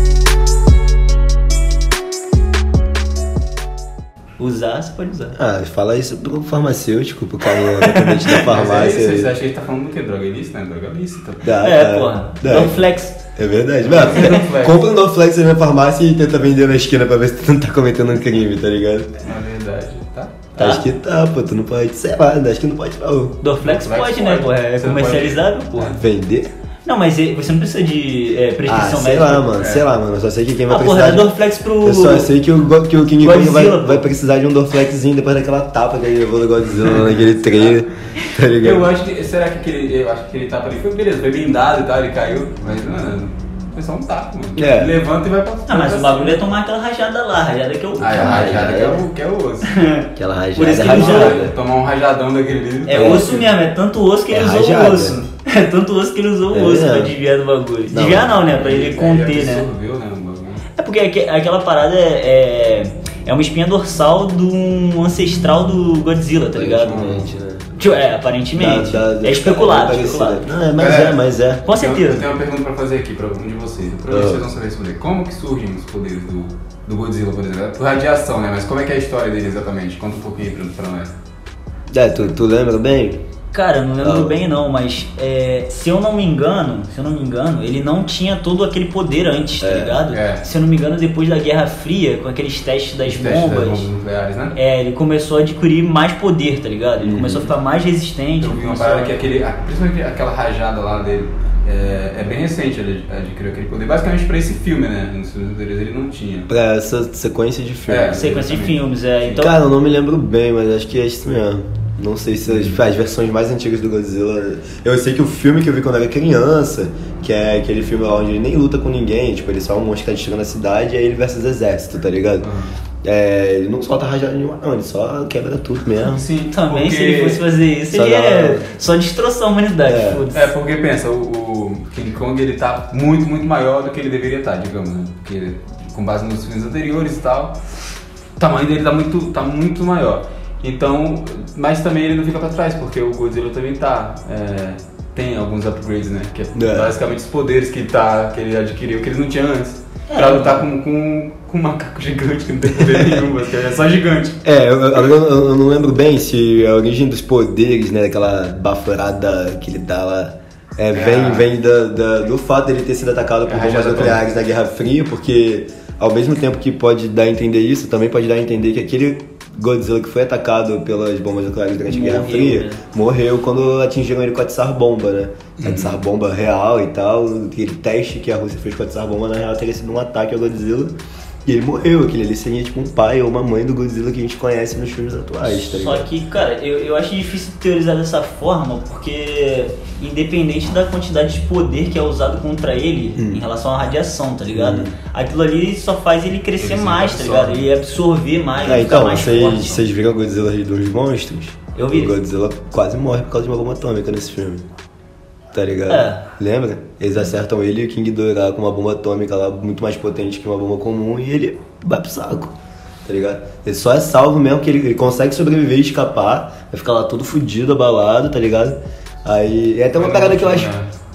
Usar, você pode usar. ah, fala isso pro farmacêutico, pro cara dependente da Mas é farmácia. isso, você acha que ele tá falando do que? Droga ilícita, né? Droga lícita. Dá, é, dá, porra. dá. Dá um flex. É verdade. Mano, Norflex. compra um Norflex na farmácia e tenta vender na esquina pra ver se tu não tá cometendo um crime, tá ligado? Na verdade, tá? Tá. Acho que tá, pô. Tu não pode, sei lá, acho que não pode não. Dorflex Dorflex pode, né, pode. porra? É Você não comercializável, porra. Vender? Não, mas e- você não precisa de é, Ah, prescrição sei médica. é. lá, mano, sei lá, mano. Eu só sei que quem vai Ah, porra, precisar. um- assim. é Dorflex pro. Eu só sei que o, Go- que o King Kong vai, Godzilla, pô. vai precisar de um Dorflexzinho depois daquela tapa que ele levou do Godzilla lá naquele trailer, tá ligado? Eu acho que. Será que aquele. Eu acho que aquele tapa ali foi beleza, foi blindado e tal, ele caiu. Mas, mano, foi só um tapa, mano. É. Ele Levanta e vai pra. Ah, mas o pra bagulho é tomar aquela rajada lá, rajada que eu. Ah, é a rajada que é o, que é o osso. Aquela Por rajada isso que ele rajada. já- Tomar um rajadão daquele ali. É osso mesmo, é tanto osso que É ele usou rajada. o osso. É tanto osso que ele usou É o osso pra mesmo. desviar do bagulho. Não. Desviar não, né? Pra É, ele conter, né? absorveu, né? o bagulho. É porque aque- aquela parada é, é, é uma espinha dorsal de um ancestral do Godzilla, tá ligado? Aparentemente, né? Tipo, É, aparentemente. Dá- dá- é especulado, dá- dá- especulado. tá, Não, é, mas é, Galera, mas é. Com certeza. Eu tenho uma pergunta pra fazer aqui pra um de vocês. Eu provavelmente vocês vão saber responder. Como que surgem os poderes do, do Godzilla, por exemplo? É Por radiação, né? Mas como é que é a história dele exatamente? Conta um pouquinho aí pra, pra nós. É, tu, tu lembra bem? Cara, não lembro Ah. bem não, mas é, se eu não me engano, se eu não me engano, ele não tinha todo aquele poder antes, tá É, ligado? é. Se eu não me engano, depois da Guerra Fria, com aqueles testes das Os testes das bombas, bombas nucleares, né? é, ele começou a adquirir mais poder, tá ligado? Ele Uhum. começou a ficar mais resistente. Eu vi uma começou parada a- que é aquele, a- principalmente aquela rajada lá dele, é, é bem recente ele adquiriu aquele poder, basicamente pra esse filme, né? Nos filmes anteriores ele não tinha. Pra essa sequência de filmes. É. Sequência de filmes, é. Então, Cara, eu não me lembro bem, mas acho que é isso mesmo. Não sei se as, as versões mais antigas do Godzilla. Eu sei que o filme que eu vi quando era criança, que é aquele filme lá onde ele nem luta com ninguém, tipo, ele só é um monstro que tá destruindo a cidade e aí ele versus exército, tá ligado? Ah. É, ele não solta rajada nenhuma, não, ele só quebra tudo mesmo. Sim, Também se ele fosse fazer isso, Só ele é dá- só destroçar a humanidade, É. foda-se. É, porque pensa, o, o King Kong ele tá muito, muito maior do que ele deveria estar, digamos, né? Porque com base nos filmes anteriores e tal, o tamanho dele tá muito, tá muito maior. Então, mas também ele não fica pra trás, porque o Godzilla também tá. é, tem alguns upgrades, né? Que é, É. basicamente os poderes que ele, tá, que ele adquiriu, que ele não tinha antes. Pra lutar com, com, com um macaco gigante que não tem poder nenhum, basicamente. É só gigante. É, eu, eu- eu- eu não lembro bem se é a origem dos poderes, né, daquela baforada que ele dá lá, é, vem, É. vem da- da- do fato dele ter sido atacado por É, bombas rajada nucleares na Guerra Fria, porque ao mesmo tempo que pode dar a entender isso, também pode dar a entender que aquele Godzilla que foi atacado pelas bombas nucleares durante a Guerra Morreu, Fria né? morreu quando atingiram ele com a Tsar Bomba, né? A Tsar Bomba real e tal, aquele teste que a Rússia fez com a Tsar Bomba, na real teria sido um ataque ao Godzilla. E ele morreu, aquele ali seria tipo um pai ou uma mãe do Godzilla que a gente conhece nos filmes atuais, tá Só ligado? que, cara, eu, eu acho difícil teorizar dessa forma, porque independente da quantidade de poder que é usado contra ele Hum. em relação à radiação, tá ligado? Aquilo ali só faz ele crescer Ele se mais, tá absorve. ligado? Ele absorver mais, Ah, ele ficar então, mais vocês, forte. vocês viram o Godzilla Rei dos Monstros? Eu vi. O Godzilla quase morre por causa de uma bomba atômica nesse filme. Tá ligado? É. Lembra? Eles acertam ele e o King Ghidorah com uma bomba atômica lá muito mais potente que uma bomba comum e ele vai pro saco. Tá ligado? Ele só é salvo mesmo que ele, ele consegue sobreviver e escapar. Vai ficar lá todo fudido, abalado, tá ligado? Aí. É até uma Foi no parada que eu acho. último, né?